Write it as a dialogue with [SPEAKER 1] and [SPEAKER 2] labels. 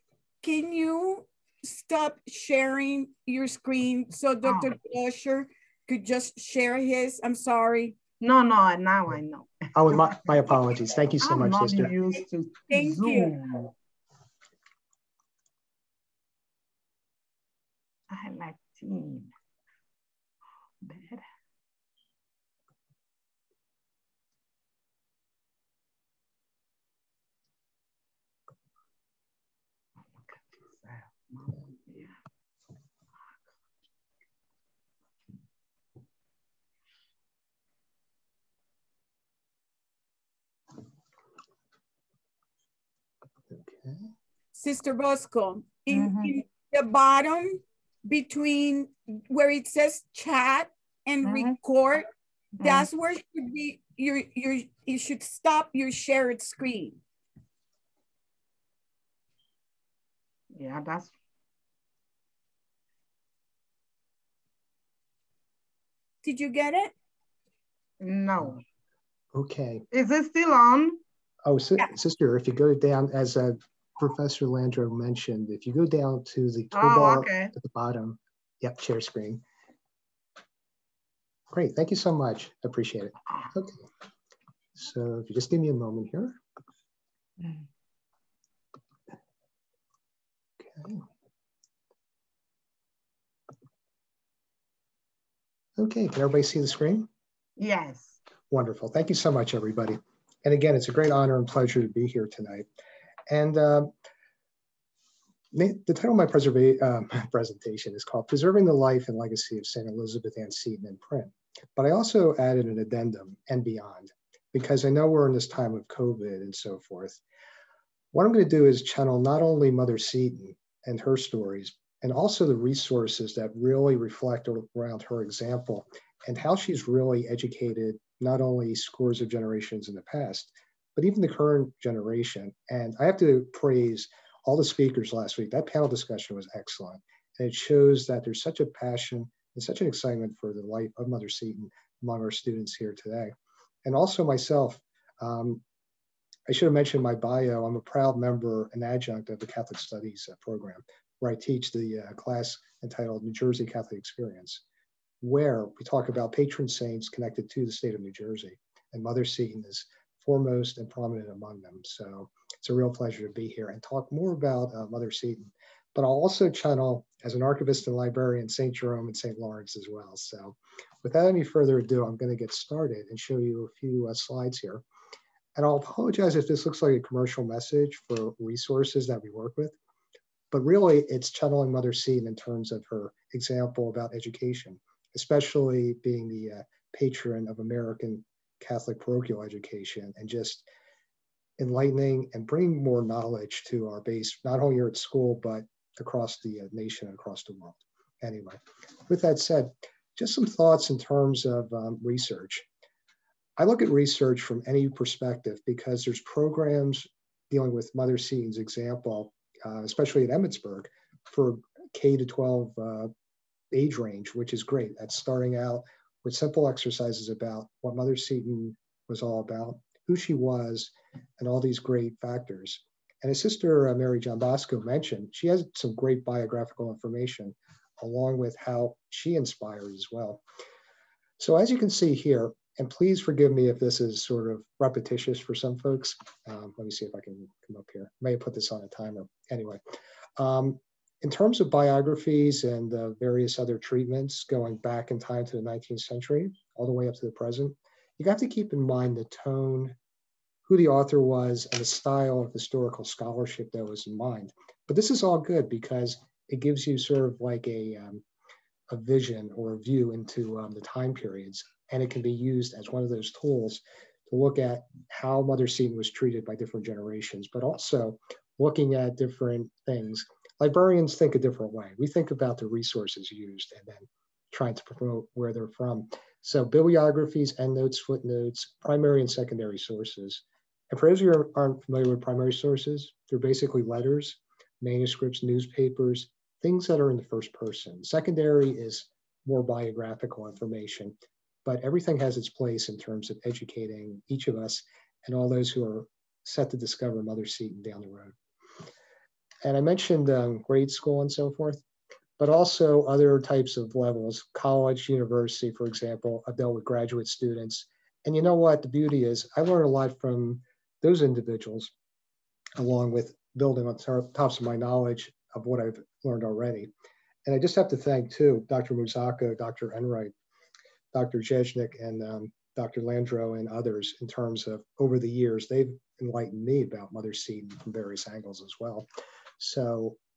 [SPEAKER 1] can you stop sharing your screen so Dr. Oh. Delozier could just share his? I'm sorry.
[SPEAKER 2] No, no, now I know.
[SPEAKER 3] Oh, my, my apologies. Thank you so
[SPEAKER 2] I'm
[SPEAKER 3] much,
[SPEAKER 2] not
[SPEAKER 3] sister.
[SPEAKER 2] Used to
[SPEAKER 1] Thank
[SPEAKER 2] Zoom.
[SPEAKER 1] you.
[SPEAKER 2] I like team. Bad.
[SPEAKER 1] Sister Bosco, in,
[SPEAKER 2] Mhm.
[SPEAKER 1] in the bottom between where it says chat and
[SPEAKER 2] Mhm.
[SPEAKER 1] record, that's where should be your your you should stop your shared screen.
[SPEAKER 2] Yeah, that's
[SPEAKER 1] Did you get it?
[SPEAKER 2] no.
[SPEAKER 3] Okay.
[SPEAKER 2] Is it still on?
[SPEAKER 3] Oh, si sister, if you go down, as uh, Professor Landrau mentioned, if you go down to the
[SPEAKER 2] Oh,
[SPEAKER 3] toolbar
[SPEAKER 2] okay.
[SPEAKER 3] at the bottom, yep, share screen. Great, thank you so much. I appreciate it. Okay. So if you just give me a moment here. Okay. Okay, can everybody see the screen?
[SPEAKER 2] Yes.
[SPEAKER 3] Wonderful. Thank you so much, everybody. And again, it's a great honor and pleasure to be here tonight. And um, the title of my um, presentation is called Preserving the Life and Legacy of St. Elizabeth Ann Seton in Print. But I also added an addendum and beyond, because I know we're in this time of COVID and so forth. What I'm going to do is channel not only Mother Seton and her stories, and also the resources that really reflect around her example and how she's really educated not only scores of generations in the past, but even the current generation. And I have to praise all the speakers last week. That panel discussion was excellent. And it shows that there's such a passion and such an excitement for the life of Mother Seton among our students here today. And also myself, um, I should have mentioned my bio. I'm a proud member and adjunct of the Catholic Studies uh, program, where I teach the uh, class entitled New Jersey Catholic Experience, where we talk about patron saints connected to the state of New Jersey. And Mother Seton is foremost and prominent among them. So it's a real pleasure to be here and talk more about uh, Mother Seton. But I'll also channel as an archivist and librarian St. Jerome and St. Lawrence as well. So without any further ado, I'm going to get started and show you a few uh, slides here. And I'll apologize if this looks like a commercial message for resources that we work with, but really it's channeling Mother Seton in terms of her example about education, especially being the uh, patron of American Catholic parochial education and just enlightening and bringing more knowledge to our base, not only here at school, but across the uh, nation and across the world. Anyway, with that said, just some thoughts in terms of um, research. I look at research from any perspective because there's programs dealing with Mother Seton's example, uh, especially at Emmitsburg, for K to 12 uh, age range, which is great. That's starting out with simple exercises about what Mother Seton was all about, who she was, and all these great factors. And as Sister uh, Mary John Bosco mentioned, she has some great biographical information along with how she inspired as well. So as you can see here, and please forgive me if this is sort of repetitious for some folks. Um, let me see if I can come up here. I may put this on a timer. Anyway, um, in terms of biographies and uh, various other treatments going back in time to the 19th century, all the way up to the present, you got to keep in mind the tone, who the author was, and the style of historical scholarship that was in mind. But this is all good because it gives you sort of like a, um, a vision or a view into um, the time periods, and it can be used as one of those tools to look at how Mother Seton was treated by different generations, but also looking at different things librarians think a different way. We think about the resources used and then trying to promote where they're from. So bibliographies, endnotes, footnotes, primary and secondary sources. And for those of you who aren't familiar with primary sources, they're basically letters, manuscripts, newspapers, things that are in the first person. Secondary is more biographical information, but everything has its place in terms of educating each of us and all those who are set to discover Mother Seton down the road. And I mentioned um, grade school and so forth, but also other types of levels, college, university, for example. I've dealt with graduate students. And you know what the beauty is? I learned a lot from those individuals, along with building on tops of my knowledge of what I've learned already. And I just have to thank too, Dr. Murzaku, Dr. Enright, Dr. Rzeznik, and um, Dr. Landrau and others in terms of over the years, they've enlightened me about Mother Seton from various angles as well. So